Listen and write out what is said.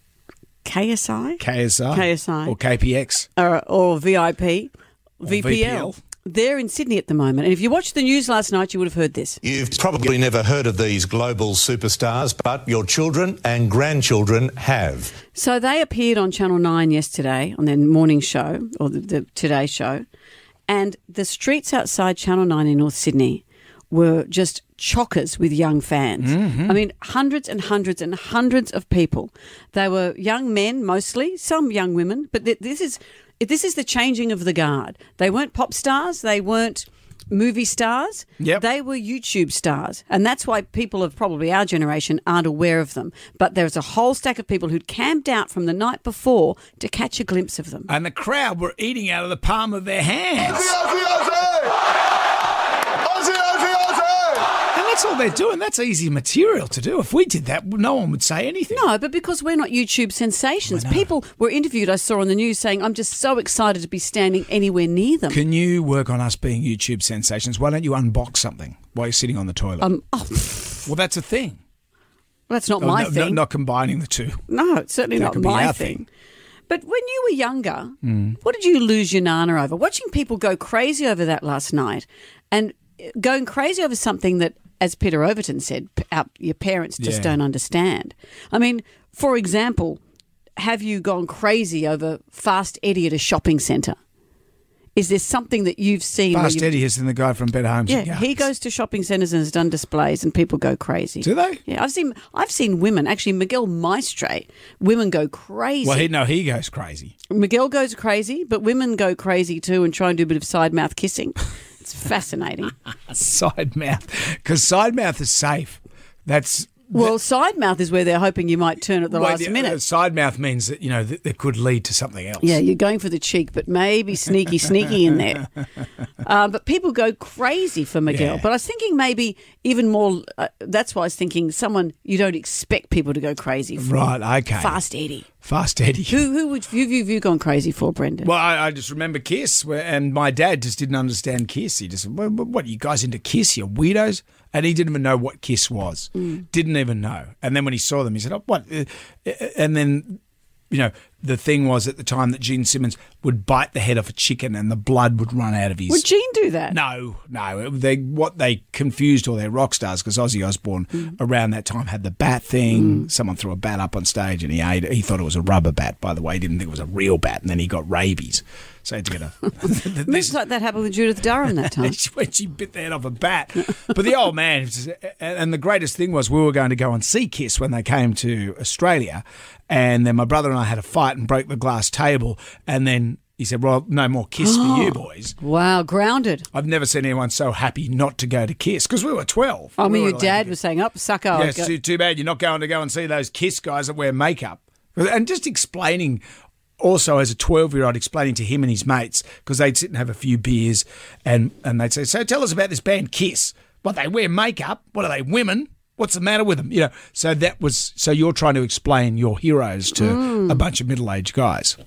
KSI KSI. KSI. Or KPX. or, or VIP, VPL. VPL. They're in Sydney at the moment. And if you watched the news last night, you would have heard this. You've probably never heard of these global superstars, but your children and grandchildren have. So they appeared on Channel 9 yesterday on their morning show, or the, the Today Show, and the streets outside Channel 9 in North Sydney were just chockers with young fans. I mean, hundreds and hundreds and hundreds of people. They were young men mostly, some young women, but th- this is this is the changing of the guard. They weren't pop stars, they weren't movie stars. Yep. They were YouTube stars. And that's why people of probably our generation aren't aware of them. But there's a whole stack of people who'd camped out from the night before to catch a glimpse of them. And the crowd were eating out of the palm of their hands. And that's all they're doing. That's easy material to do. If we did that, no one would say anything. No, but because we're not YouTube sensations. People were interviewed, I saw on the news, saying, I'm just so excited to be standing anywhere near them. Can you work on us being YouTube sensations? Why don't you unbox something while you're sitting on the toilet? um, oh, well, that's a thing. well, that's not Oh, my no, no- thing. not combining the two. No, it's certainly That not could be Mm. my our thing. thing. But when you were younger, what did you lose your nana over? Watching people go crazy over that last night and going crazy over something that, as Peter Overton said, p- our, your parents just Yeah. don't understand. I mean, for example, have you gone crazy over Fast Eddie at a shopping centre? Is there something that you've seen? where Fast you've- Eddie is in the guy from Better Homes. yeah, and he Yards. goes to shopping centres and has done displays, and people go crazy. Do they? Yeah, I've seen I've seen women actually. Miguel Maestre, women go crazy. Well, he no, he goes crazy. Miguel goes crazy, but women go crazy too and try and do a bit of side mouth kissing. It's fascinating. Side mouth, because side mouth is safe. That's well, side mouth is where they're hoping you might turn at the well, last the- uh, minute. Side mouth means that you know that it could lead to something else. Yeah, you're going for the cheek, but maybe sneaky, sneaky in there. Uh, but people go crazy for Miguel. Yeah. But I was thinking maybe even more. Uh, that's why I was thinking someone you don't expect people to go crazy for. Right. Okay. Fast Eddie. Fast Eddie. Who who would you you you gone crazy for, Brendan? Well, I, I just remember Kiss, where- and my dad just didn't understand Kiss. He just, what, what- what, you guys into Kiss? You weirdos! And he didn't even know what Kiss was. Didn't even know. And then when he saw them, he said, "Oh, what?" uh, uh," And then, you know, the thing was at the time that Gene Simmons would bite the head off a chicken, and the blood would run out of his. Would Gene do that? No, no. They what they confused all their rock stars because Ozzy Osbourne around that time had the bat thing. Someone threw a bat up on stage and he ate. it. He thought it was a rubber bat. By the way, he didn't think it was a real bat, and then he got rabies. So he had to get a. Looks this, like that happened with Judith Durham that time. when she bit the head off a bat, but the old man. And the greatest thing was we were going to go and see Kiss when they came to Australia, and then my brother and I had a fight and broke the glass table, and then. He said, "Well, no more kiss for you boys." wow, grounded. I've never seen anyone so happy not to go to Kiss because we were 12. I We mean, were your like, dad was saying, up, sucker. Yes, I'd go- too, too bad you're not going to go and see those Kiss guys that wear makeup. And just explaining, also as a 12 year old, explaining to him and his mates because they'd sit and have a few beers and, and they'd say, So tell us about this band Kiss. What, they wear makeup? What are they, women? What's the matter with them? You know, so that was, so you're trying to explain your heroes to a bunch of middle aged guys.